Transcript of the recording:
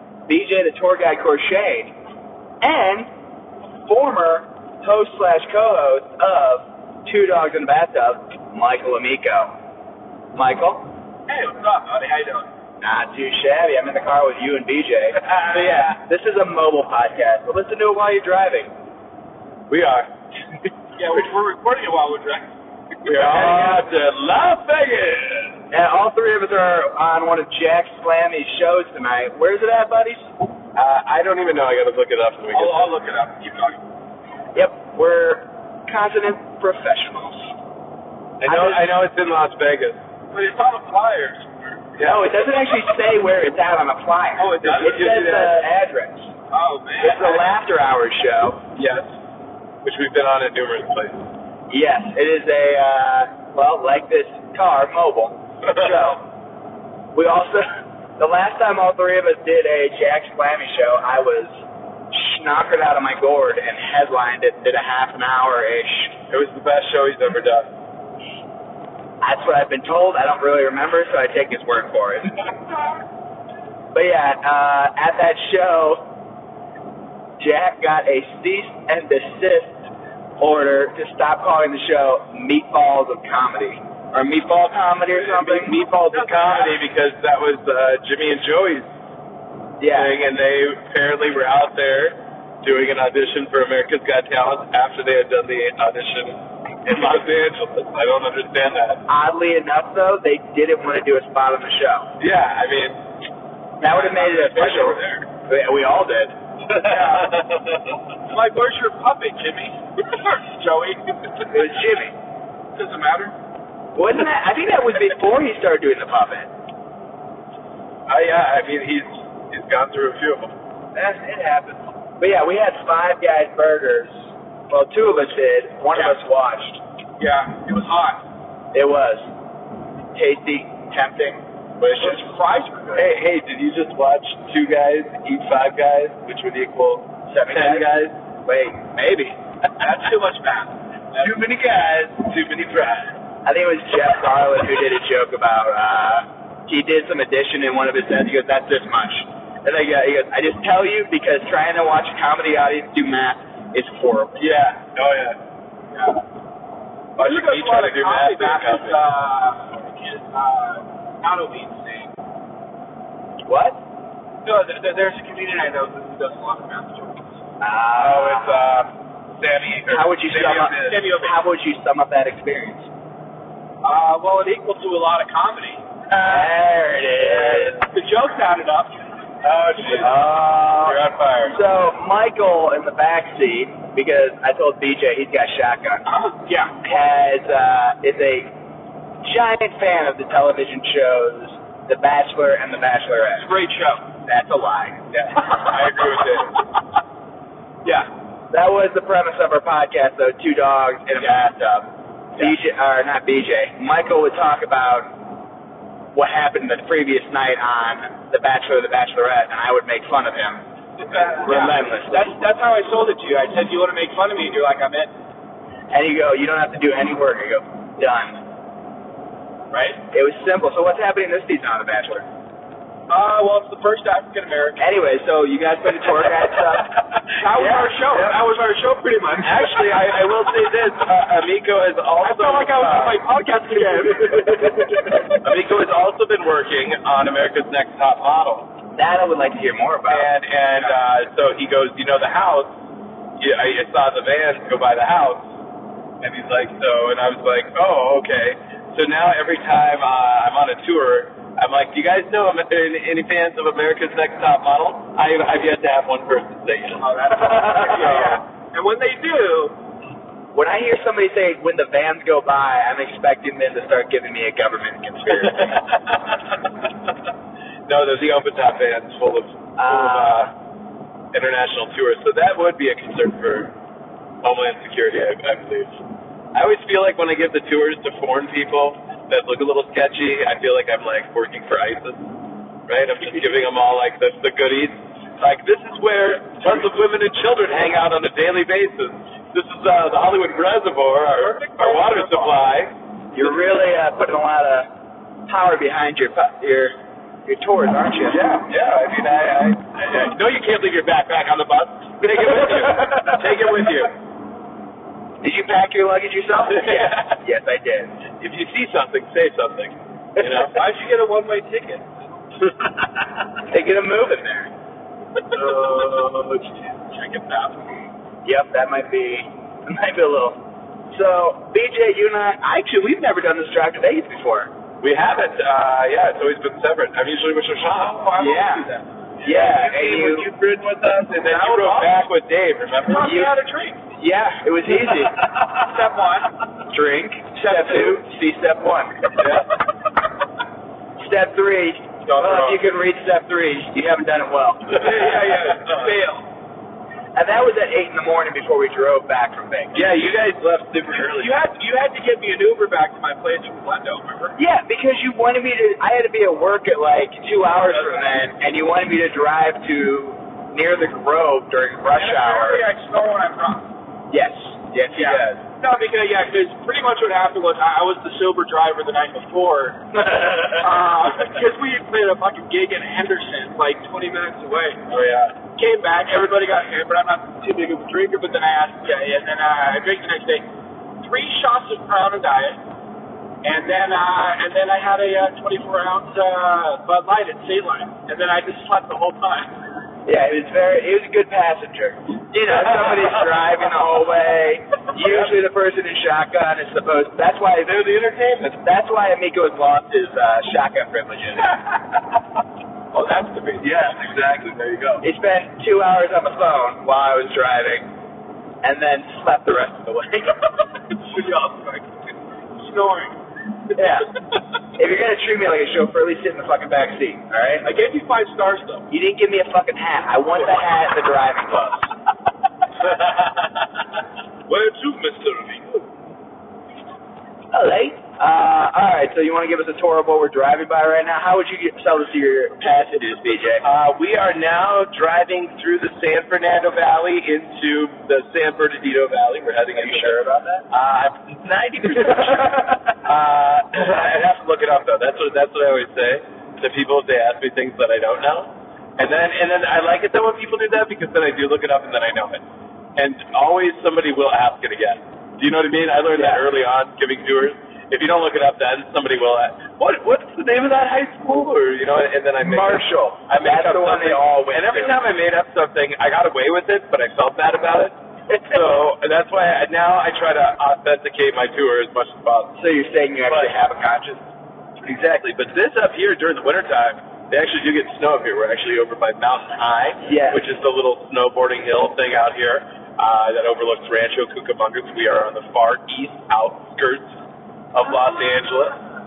BJ the tour guide Corchet, and former host slash co-host of Two Dogs in a Bathtub, Michael Amico. Michael. Hey, what's up, buddy? How you doing? Not too shabby. I'm in the car with you and BJ. so yeah, this is a mobile podcast. So listen to it while you're driving. We are. Yeah, we're, we're recording it while we're driving. to Las Vegas. And all three of us are on one of Jack Slammy's shows tonight. Where's it at, buddies? Uh, I don't even know. I gotta look it up so we I'll, can. I'll look it up. Keep talking. Yep, we're continent professionals. I know. I know it's in Las Vegas. But it's on the flyers. No, it doesn't actually say where it's at on the flyer. Oh, it doesn't? It says It gives the you that- address. Oh man. It's the Laughter Hour show. Yes. Which we've been on at numerous places. Yes, it is a uh, well, like this car, mobile show. we also, the last time all three of us did a Jack Splammy show, I was schnockered out of my gourd and headlined it. Did a half an hour ish. It was the best show he's ever done. That's what I've been told. I don't really remember, so I take his word for it. but yeah, uh, at that show, Jack got a cease and desist order to stop calling the show Meatballs of Comedy. Or Meatball Comedy or something? Me- Meatballs and comedy because that was uh, Jimmy and Joey's Yeah. thing, and they apparently were out there doing an audition for America's Got Talent after they had done the audition in Los Angeles. I don't understand that. Oddly enough, though, they didn't want to do a spot on the show. Yeah, I mean, That would have made it wish I were official. there. We- We all did. like, where's your puppet, Jimmy? Joey. It Uh, was Jimmy. Doesn't matter. Wasn't that? I think that was before he started doing the puppet. I, yeah, I mean, he's he's gone through a few of them. That's, it happens. But yeah, we had Five Guys burgers. Well, two of us did. One Yeah. of us watched. Yeah, it was hot. It was tasty, tempting, Those delicious. fries were good. Hey, hey, did you just watch two guys eat five guys, which would equal Seven ten guys? Wait, maybe. That's too much math. Too many guys, too many fries. I think it was Jeff Garland who did a joke about uh, he did some addition in one of his sets. He goes, "That's this much," and then he goes- he goes, "I just tell you because trying to watch a comedy audience do math is horrible." Yeah, oh yeah. But Watching me try to do math back up. Uh, uh, not obese thing. What? No, there, there- there's a comedian I know who does a lot of math jokes. Oh, it's uh, Sammy. or how would you Sammy sum up? Ovis. How would you sum up that experience? Uh, well, it equals to a lot of comedy. Uh, There it is. The jokes added up. Uh, Oh, shit. Oh. You're on fire. So Michael in the back seat, because I told BJ he's got shotgun, yeah. has uh, is a giant fan of the television shows The Bachelor and The Bachelorette. Great show. That's a lie. Yeah, I agree with it. Yeah. That was the premise of our podcast, though. Two dogs in a Yeah. bathtub. BJ, or not BJ. Michael would talk about what happened the previous night on The Bachelor, The Bachelorette, and I would make fun of him. Relentless. That's that's how I sold it to you. I said you want to make fun of me, and you're like, I'm in. And you go, you don't have to do any work. You go, done. Right? It was simple. So what's happening this season on The Bachelor? Uh, well, it's the first African American. Anyway, so you guys Uh, put the tour guide stuff. uh, That was Yeah, our show. yeah. That was our show, pretty much. Actually, I, I will say this. Uh, Amico has also. I felt like I was on my podcast again. uh, Amico has also been working on America's Next Top Model. That I would like to hear more about. And and uh, so he goes, you know, the house. Yeah, I I saw the van go by the house, and he's like, so, and I was like, oh, okay. So now every time uh, I'm on a tour, I'm like, do you guys know Am- any any fans of America's Next Top Model? I, I've yet to have one person say it. Oh, that's- yeah, yeah. And when they do, when I hear somebody say, when the vans go by, I'm expecting them to start giving me a government conspiracy. no, there's the open top vans full of, full of uh, international tourists. So that would be a concern for Homeland Security, I, I believe. I always feel like when I give the tours to foreign people that look a little sketchy, I feel like I'm like working for ISIS, right? I'm just giving them all like the, the goodies. Like this is where tons of women and children hang out on a daily basis. This is uh, the Hollywood Reservoir, our, our water supply. You're really uh, putting a lot of power behind your pu- your your tours, aren't you? Yeah, yeah. I mean, I, I, I, I no, you can't leave your backpack on the bus. Take it with you. Take it with you. Did you pack your luggage yourself? Yeah. yes, I did. If you see something, say something. You know, Why'd you get a one-way ticket? They get them moving there. Uh, Oh, check it out. Yep, that might be that might be a little. So BJ, you and I actually we've never done this drive to Vegas before. we haven't. Uh, yeah, it's always been separate. I'm usually with Shoshana. Oh, I won't Yeah. do that. Yeah, and Hey, you, would you been with us? And then you rode back with Dave. Remember? Taught me You- how to drink. yeah, it was easy. Step one. Drink. Step two, see step one. Step three. Stop Well, wrong. if you can read step three, you haven't done it well. yeah, yeah. Fail. And that was at eight in the morning before we drove back from Vegas. Yeah, you guys left super early. You had you had to get me an Uber back to my place in Glendale, remember? Yeah, because you wanted me to. I had to be at work at like two hours from then, and you wanted me to drive to near the Grove during rush And hour. apparently I stole what I promised. Yes, yes, he Yeah. does. No, because yeah, because pretty much what happened was I, I was the sober driver the night before. Because we had played a fucking gig in Henderson, like 20 minutes away. Oh yeah. Came back, everybody got hammered. I'm not too big of a drinker, but then I asked, yeah, and then uh, I drank the next day. Three shots of Crown and Diet, and then uh, and then I had a uh, 24 ounce uh, Bud Light at Sea Lion, and then I just slept the whole time. Yeah, he was very. He was a good passenger. You know, somebody's driving the whole way. Usually, the person in shotgun is supposed. That's why they're the entertainment. That's why Amico has lost his uh, shotgun privileges. Oh, that's the big. Yes, exactly. There you go. He spent two hours on the phone while I was driving, and then slept the rest of the way. Pretty awesome. like, Snoring. yeah. If you're gonna treat me like a chauffeur, at least sit in the fucking back seat. All right. I gave you five stars though. You didn't give me a fucking hat. I want the hat at the driving club. Where to, Mister Amigo? All right. Uh, all right. So you want to give us a tour of what we're driving by right now? How would you get, sell us to your passengers, BJ? Uh, we are now driving through the San Fernando Valley into the San Bernardino Valley. We're heading. Are you sure about that? Uh, ninety percent. uh, I'd have to look it up though. That's what that's what I always say to people if they ask me things that I don't know. And then and then I like it though when people do that because then I do look it up and then I know it. And always somebody will ask it again. Do you know what I mean? I learned that early on giving tours. If you don't look it up, then somebody will. Ask, what What's the name of that high school? Or you know, and then I make up- Marshall. I made That's up the one something. they all went And every to. time I made up something, I got away with it, but I felt bad about it. So that's why I, now I try to authenticate my tour as much as possible. So you're saying you actually But- have a conscience? Exactly. But this up here during the wintertime, they actually do get snow up here. We're actually over by Mountain High, Yeah. which is the little snowboarding hill thing out here uh, that overlooks Rancho Cucamonga. We are on the far east outskirts of Ah. Los Angeles.